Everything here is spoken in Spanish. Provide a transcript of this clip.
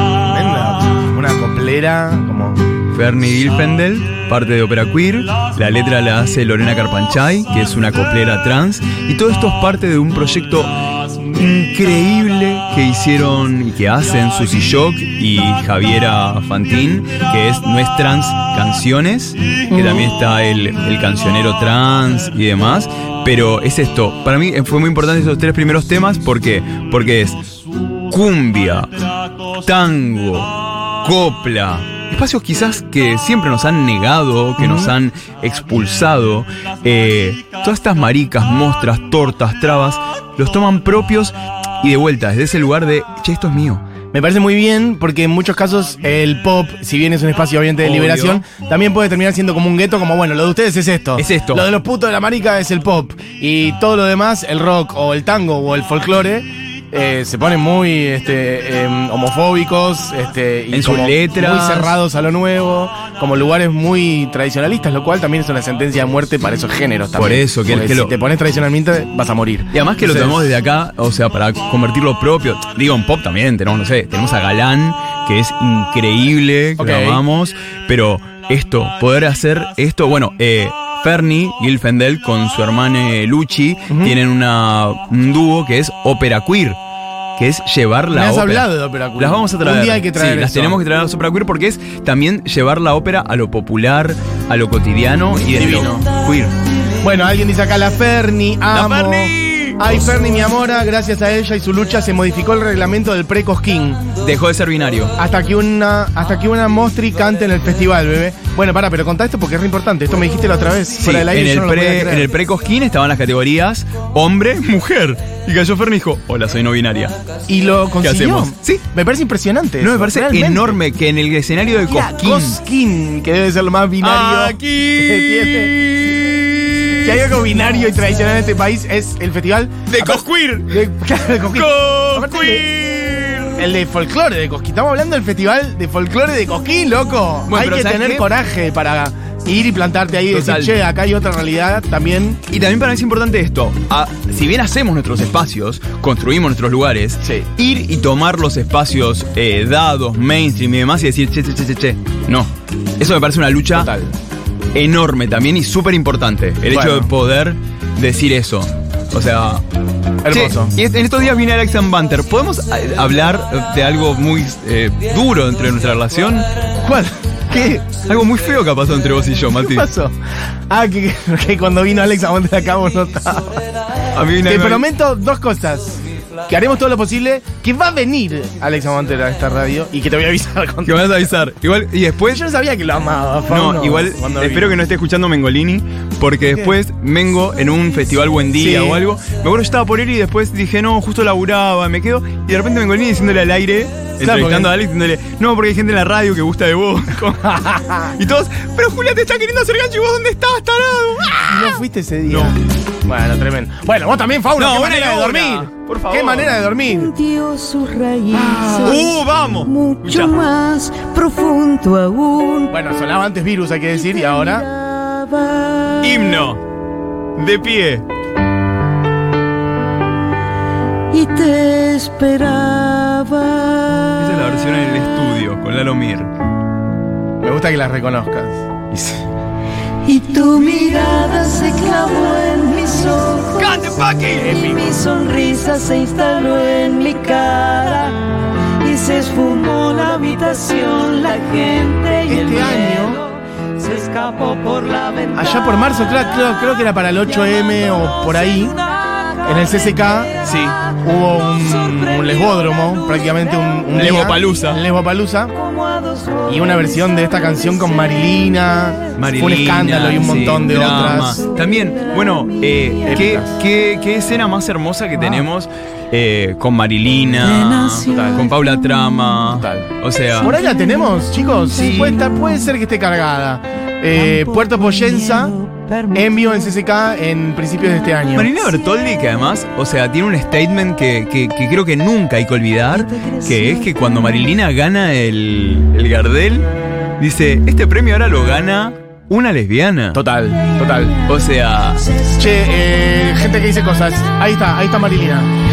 Una, una coplera, como. Fernie Dilfendel, parte de Opera Queer. La letra la hace Lorena Carpanchay, que es una coplera trans. Y todo esto es parte de un proyecto increíble que hicieron y que hacen Susy Shock y Javiera Fantín, que es No es Trans Canciones, que también está el, el cancionero trans y demás. Pero es esto, para mí fue muy importante esos tres primeros temas, ¿por qué? Porque es cumbia, tango, copla. Espacios quizás que siempre nos han negado, que nos han expulsado. Eh, todas estas maricas, mostras, tortas, trabas, los toman propios y de vuelta, desde ese lugar de, che, esto es mío. Me parece muy bien porque en muchos casos el pop, si bien es un espacio obviamente de Obvio. liberación, también puede terminar siendo como un gueto, como bueno, lo de ustedes es esto. Es esto. Lo de los putos de la marica es el pop. Y todo lo demás, el rock o el tango o el folclore, eh, se ponen muy este, em, homofóbicos este, y En sus como letras. muy cerrados a lo nuevo, como lugares muy tradicionalistas, lo cual también es una sentencia de muerte para esos géneros Por también. eso, que- Porque que si lo- te pones tradicionalmente vas a morir. Y además que lo Entonces- tenemos desde acá, o sea, para convertirlo propio. Digo, en pop también tenemos, no sé, tenemos a Galán, que es increíble, que lo Ok. amamos. Pero esto, poder hacer esto, bueno, eh. Fernie Gilfendel con su hermana eh, Luchi tienen una, un dúo que es Opera Queer, que es llevar la Me has ópera. hablado de ópera queer. Las vamos a Un traer. día hay que traer Sí, las eso. tenemos que traer a Opera Queer porque es también llevar la ópera a lo popular, a lo cotidiano y de Divino. lo queer. Bueno, alguien dice acá la Ferni, amo. Ferni! Ay, Ferni, mi amora, gracias a ella y su lucha se modificó el reglamento del pre-cosquín. Dejó de ser binario. Hasta que una, hasta que una mostri cante en el festival, bebé. Bueno, para, pero contá esto porque es re importante. Esto me dijiste la otra vez. Sí, fuera del aire en, y yo el no lo podía pre, creer. en el pre-cosquín estaban las categorías hombre, mujer. Y cayó Ferni y dijo, hola, soy no binaria. Y lo consiguió. hacemos? Sí. Me parece impresionante. No, me eso, parece realmente. enorme que en el escenario de Mira, Cosquín... Ah, Cosquín, que debe ser lo más binario. ¡Aquí! Si hay algo binario y tradicional en este país es el festival ¡De Aparte- Cosquir! de- claro, de Cosquín. Aparte de- ¡Cosquir! El de folclore de Cosquín. Estamos hablando del festival de folclore de Cosquín, loco. Bueno, hay pero que ¿sabes tener qué? coraje para ir y plantarte ahí y decir, Total. che, acá hay otra realidad también. Y también para mí es importante esto. Ah, si bien hacemos nuestros espacios, construimos nuestros lugares, Sí. ir y tomar los espacios eh, dados, mainstream y demás y decir, che, che, che, che, che. No. Eso me parece una lucha enorme también y súper importante. El Bueno. hecho de poder decir eso. O sea. Hermoso. Che, y es- en estos días viene Alex and Banter. ¿Podemos eh, hablar de algo muy eh, duro entre nuestra relación? ¿Cuál? ¿Qué? Algo muy feo que ha pasado entre vos y yo, Mati. ¿Qué pasó? Ah, que, que cuando vino Alex Amante de acá vos no estabas. A mí viene Te algo- prometo dos cosas. Que haremos todo lo posible, que va a venir Alex Amante a esta radio y que te voy a avisar Que cuando... me vas a avisar. Igual, y después. Yo no sabía que lo amaba. Fauno, No, igual cuando espero que vino. no esté escuchando Mengolini, porque después Mengo en un festival Buen Día Sí. o algo, me acuerdo yo estaba por ir y después dije, no, justo laburaba, me quedo, y de repente Mengolini diciéndole al aire, entrevistando a Alex, diciéndole, no, porque hay gente en la radio que gusta de vos. y todos, pero Julia te está queriendo hacer gancho, ¿y vos dónde estás, tarado? ¡Ah!". Y No fuiste ese día. Bueno, tremendo. Bueno, vos también, Fauno, No, qué una manera y de una. dormir. Por favor. Qué manera de dormir. Dio sus raíces Ah. ¡Uh, vamos! mucho Escuchá. más profundo aún. Bueno, sonaba antes virus, hay que decir, y ahora. Miraba Himno, de pie. y te esperaba. Esa es la versión en el estudio, con Lalomir. Me gusta que las reconozcas. Y se- Y tu mirada se clavó en mis ojos. ¡Cante, Paqui! Y mi sonrisa se instaló en mi cara. Y se esfumó la habitación, la gente y el Este año, miedo se escapó por la ventana. Allá por marzo, cla- creo, creo que era para el 8M o por ahí, en el CCK, Sí. hubo un, un lesbódromo, prácticamente un, un día. Lesbopalusa. Un lesbopalusa. Y una versión de esta canción con Marilina. Fue un Marilina, escándalo y un sí, montón de drama. otras. También, bueno, eh, ¿qué, Épicas. qué, qué escena más hermosa Ah. que tenemos eh, con Marilina, Total. con Paula Trama. Total. O sea, Por ahí la tenemos, chicos. Sí. 50, puede ser que esté cargada. Eh, Puerto Poyenza, envío en CCK en principios de este año. Marina Bertoldi, que además, o sea, tiene un statement que, que- que creo que nunca hay que olvidar, que es que cuando Marilina gana el, el Gardel, dice, este premio ahora lo gana una lesbiana. Total, total. O sea, Che, eh, gente que dice cosas. Ahí está, ahí está Marilina.